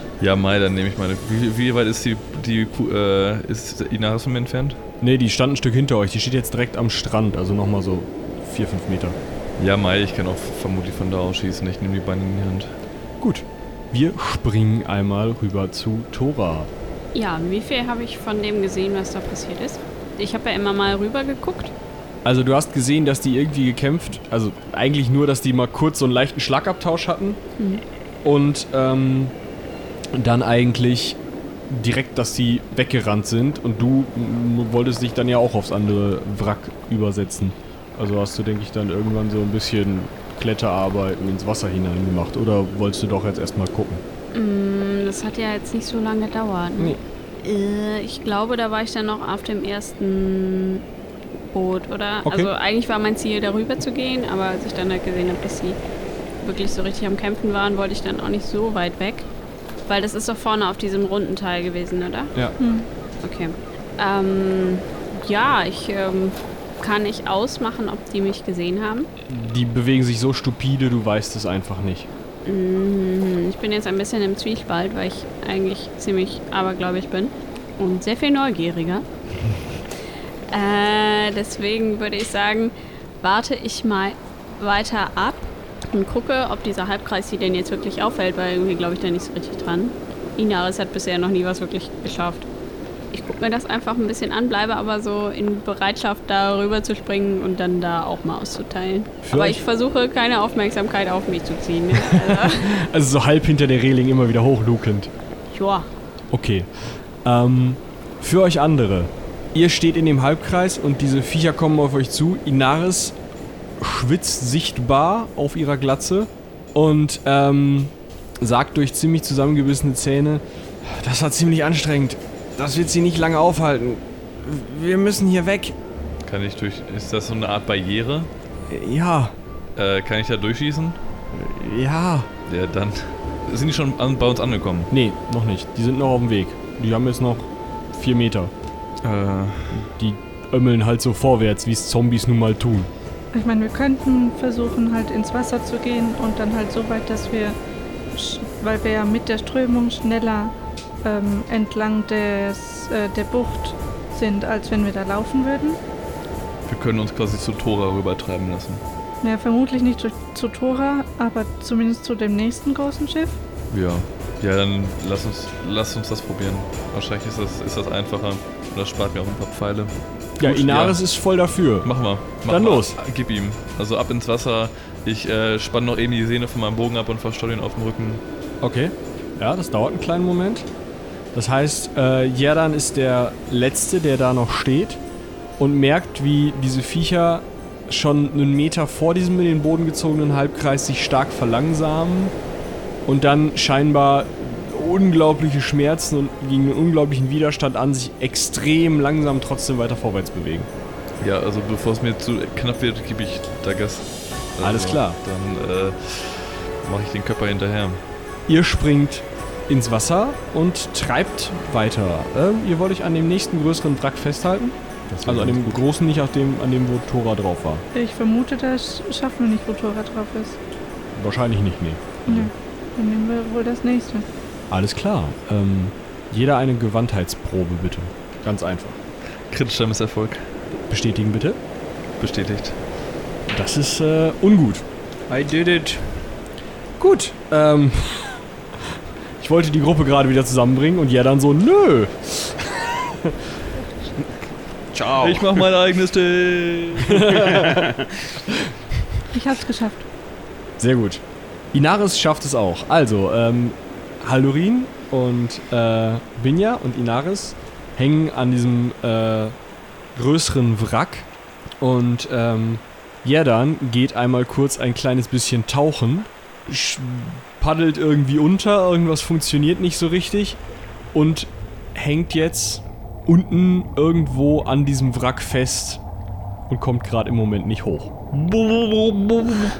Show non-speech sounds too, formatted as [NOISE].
Ja, Mai, dann nehme ich meine. Wie, wie weit ist die, die Kuh- äh, ist Inaris von mir entfernt? Ne, die stand ein Stück hinter euch. Die steht jetzt direkt am Strand, also nochmal so vier, fünf Meter. Ja, Mai, ich kann auch vermutlich von da aus schießen. Ich nehme die Beine in die Hand. Gut. Wir springen einmal rüber zu Tora. Ja, wie viel habe ich von dem gesehen, was da passiert ist? Ich habe ja immer mal rüber geguckt. Also du hast gesehen, dass die irgendwie gekämpft, also eigentlich nur, dass die mal kurz so einen leichten Schlagabtausch hatten Mhm. und ähm, dann eigentlich direkt, dass die weggerannt sind und du wolltest dich dann ja auch aufs andere Wrack übersetzen. Also hast du, denke ich, dann irgendwann so ein bisschen Kletterarbeiten ins Wasser hinein gemacht oder wolltest du doch jetzt erstmal gucken? Mm, Das hat ja jetzt nicht so lange gedauert. Ne? Äh, ich glaube, da war ich dann noch auf dem ersten Boot, oder? Okay. Also eigentlich war mein Ziel, darüber zu gehen, aber als ich dann halt gesehen habe, dass sie wirklich so richtig am Kämpfen waren, wollte ich dann auch nicht so weit weg. Weil das ist doch vorne auf diesem runden Teil gewesen, oder? Ja. Hm. Okay. Ähm, ja, ich ähm, kann nicht ausmachen, ob die mich gesehen haben. Die bewegen sich so stupide, du weißt es einfach nicht. Mhm, Ich bin jetzt ein bisschen im Zwiespalt, weil ich eigentlich ziemlich abergläubig bin und sehr viel neugieriger. Äh, deswegen würde ich sagen, warte ich mal weiter ab und gucke, ob dieser Halbkreis sie denn jetzt wirklich auffällt, weil irgendwie glaube ich da nicht so richtig dran. Inaris hat bisher noch nie was wirklich geschafft. Ich gucke mir das einfach ein bisschen an, bleibe aber so in Bereitschaft, da rüber zu springen und dann da auch mal auszuteilen. Für aber ich versuche keine Aufmerksamkeit auf mich zu ziehen. Ne? [LAUGHS] Also, Also so halb hinter der Reling immer wieder hochlukend. ja. Okay. Ähm, für euch andere. Ihr steht in dem Halbkreis und diese Viecher kommen auf euch zu. Inaris schwitzt sichtbar auf ihrer Glatze und ähm, sagt durch ziemlich zusammengebissene Zähne, das war ziemlich anstrengend. Das wird sie nicht lange aufhalten. Wir müssen hier weg. Kann ich durch. Ist das so eine Art Barriere? Ja, Äh, kann ich da durchschießen? ja. Ja, dann. Sind die schon an, bei uns angekommen? Nee, noch nicht. Die sind noch auf dem Weg. Die haben jetzt noch vier Meter. Äh, Die ömmeln halt so vorwärts, wie es Zombies nun mal tun. Ich meine, wir könnten versuchen, halt ins Wasser zu gehen und dann halt so weit, dass wir, sch- weil wir ja mit der Strömung schneller ähm, entlang des, äh, der Bucht sind, als wenn wir da laufen würden. wir können uns quasi zu Tora rübertreiben lassen. Ja, vermutlich nicht zu, zu Tora, aber zumindest zu dem nächsten großen Schiff. Ja. Ja, dann lass uns, lass uns das probieren. Wahrscheinlich ist das, ist das einfacher. Und das spart mir auch ein paar Pfeile. Ja, Gut, Inaris ja. ist voll dafür. Machen wir. Mach Dann mal. los. Gib ihm. Also ab ins Wasser. Ich äh, spanne noch eben die Sehne von meinem Bogen ab und verstoll ihn auf dem Rücken. Okay. Ja, das dauert einen kleinen Moment. Das heißt, äh, Jerdan ist der Letzte, der da noch steht und merkt, wie diese Viecher schon einen Meter vor diesem in den Boden gezogenen Halbkreis sich stark verlangsamen und dann scheinbar unglaubliche Schmerzen und gegen einen unglaublichen Widerstand an sich extrem langsam trotzdem weiter vorwärts bewegen. Ja, also bevor es mir zu knapp wird, gebe ich da Gas. Also, Alles klar. Dann äh, mache ich den Körper hinterher. Ihr springt ins Wasser und treibt weiter. Ähm, ihr wollt euch an dem nächsten größeren Wrack festhalten? Also an dem großen, nicht auf dem, an dem, wo Tora drauf war. Ich vermute, das schaffen wir nicht, wo Tora drauf ist. Wahrscheinlich nicht, nee. Nö. Dann nehmen wir wohl das nächste. Alles klar. Ähm, jeder eine Gewandheitsprobe bitte. Ganz einfach. Kritischer Misserfolg. Bestätigen bitte. Bestätigt. Das ist äh, ungut. I did it. Gut. Ähm, ich wollte die Gruppe gerade wieder zusammenbringen und ja dann so, nö. Ciao. Ich mach mein eigenes Ding. Ich hab's geschafft. Sehr gut. Inaris schafft es auch. Also, ähm, Haldurin und äh, Binja und Inaris hängen an diesem äh, größeren Wrack und ähm, Jerdan geht einmal kurz ein kleines bisschen tauchen, paddelt irgendwie unter, irgendwas funktioniert nicht so richtig und hängt jetzt unten irgendwo an diesem Wrack fest und kommt gerade im Moment nicht hoch.